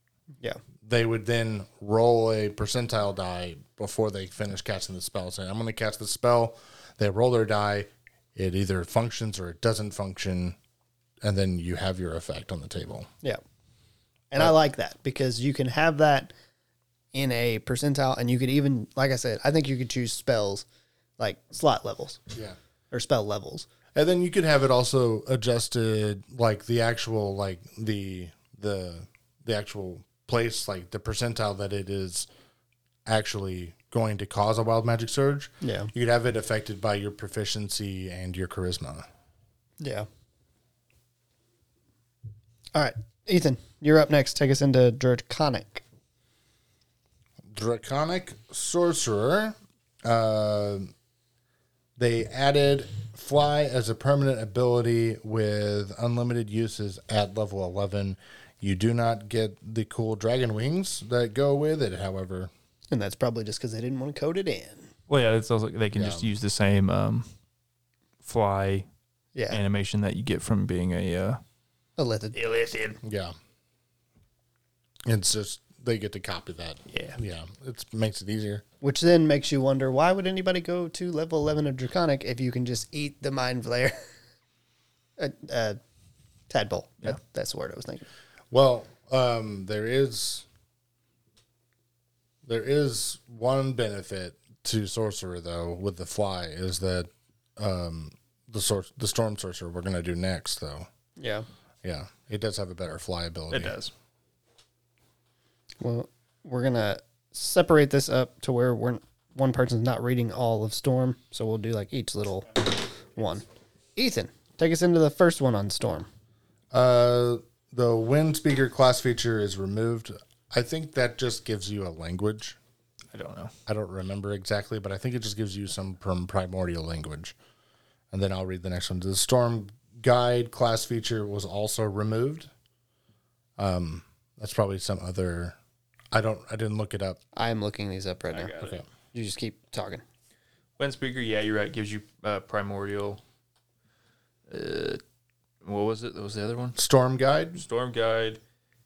yeah. they would then roll a percentile die before they finish casting the spell. Saying, I'm going to cast the spell. They roll their die. It either functions or it doesn't function. And then you have your effect on the table. Yeah. And I like that because you can have that in a percentile and you could even like I said, I think you could choose spells like slot levels Yeah. or spell levels. And then you could have it also adjusted like the actual, like the, the, the actual place, like the percentile that it is actually going to cause a wild magic surge. Yeah. You could have it affected by your proficiency and your charisma. Yeah. All right. Ethan, you're up next. Take us into Draconic. Draconic Sorcerer. Uh, they added Fly as a permanent ability with unlimited uses at level 11. You do not get the cool dragon wings that go with it, however. And that's probably just because they didn't want to code it in. Well, yeah, it's also like they can just use the same um, fly Yeah. animation that you get from being a uh, a lithid. Yeah. It's just, they get to copy that. Yeah. Yeah. It makes it easier. Which then makes you wonder why would anybody go to level 11 of Draconic if you can just eat the Mind Flayer? a, a tadpole. That, that's the word I was thinking. Well, um, there is there is one benefit to sorcerer though with the fly is that um, the sor- the storm sorcerer we're gonna do next though. Yeah. Yeah, it does have a better fly ability. it does. Well, we're going to separate this up to where we're, one person's not reading all of Storm. So we'll do like each little one. Ethan, take us into the first one on Storm. Uh, the wind speaker class feature is removed. I think that just gives you a language. I don't know. I don't remember exactly, but I think it just gives you some prim- primordial language. And then I'll read the next one. The storm guide class feature was also removed. Um, that's probably some other. I don't. I didn't look it up. I am looking these up right now. Okay. You just keep talking. Wind speaker, yeah, you're right. Gives you uh, primordial. Uh, what was it? That was the other one. Storm guide. Storm guide.